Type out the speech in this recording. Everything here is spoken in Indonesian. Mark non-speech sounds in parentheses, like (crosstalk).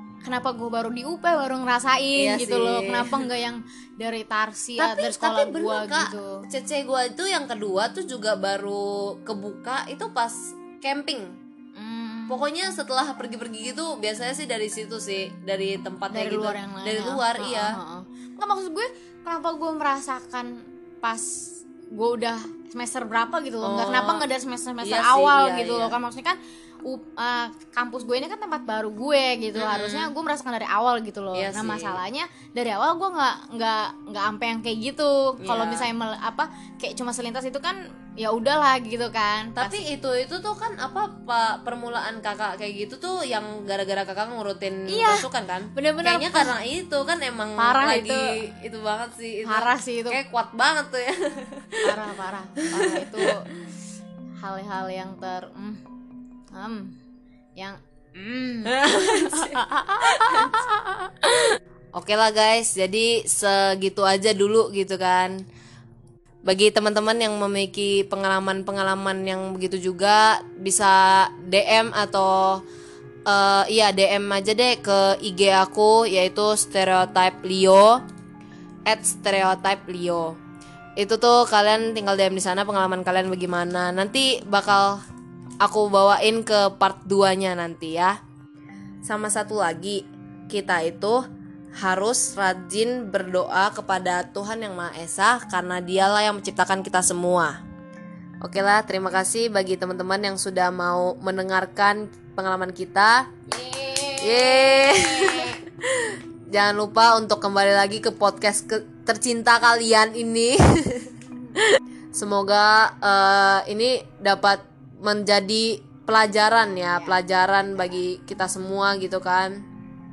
kenapa gue baru di UP baru ngerasain Iya gitu sih. loh kenapa enggak yang dari Tarsi ya, tapi dari sekolah tapi gue gitu? Cece gue itu yang kedua tuh juga baru kebuka itu pas camping. Hmm, pokoknya setelah pergi-pergi gitu biasanya sih dari situ sih dari tempatnya dari gitu. luar yang lain dari ya. luar Heeh, iya. nggak maksud gue kenapa gue merasakan pas gue udah semester berapa gitu loh nggak Oh. kenapa nggak dari semester semester Iya sih, awal iya, gitu iya. loh kan maksudnya kan u- uh, kampus gue ini kan tempat baru gue gitu Mm-mm. harusnya gue merasakan dari awal gitu loh Iya nah sih. masalahnya dari awal gue nggak nggak nggak ampe yang kayak gitu kalau Iya. misalnya mel- apa kayak cuma selintas itu kan ya udahlah gitu kan tapi itu itu tuh kan apa pak permulaan kakak kayak gitu tuh yang gara-gara kakak ngurutin Iya. pasukan kan bener-bener kayaknya karena itu kan emang Parah lagi itu. itu banget sih itu. parah sih itu kayak kuat banget tuh ya parah parah (laughs) (laughs) itu hal-hal yang ter mm, em, yang mm. (laughs) Oke lah guys, jadi segitu aja dulu gitu kan. Bagi teman-teman yang memiliki pengalaman-pengalaman yang begitu juga bisa DM atau eh, iya DM aja deh ke IG aku yaitu stereotype Leo at stereotype Leo. Itu tuh kalian tinggal DM di sana pengalaman kalian bagaimana. Nanti bakal aku bawain ke part 2-nya nanti ya. Sama satu lagi, kita itu harus rajin berdoa kepada Tuhan Yang Maha Esa karena Dialah yang menciptakan kita semua. Oke lah, terima kasih bagi teman-teman yang sudah mau mendengarkan pengalaman kita. Yeay. (laughs) Jangan lupa untuk kembali lagi ke podcast ke- tercinta kalian ini. (laughs) Semoga eh, ini dapat menjadi pelajaran ya, pelajaran bagi kita semua gitu kan.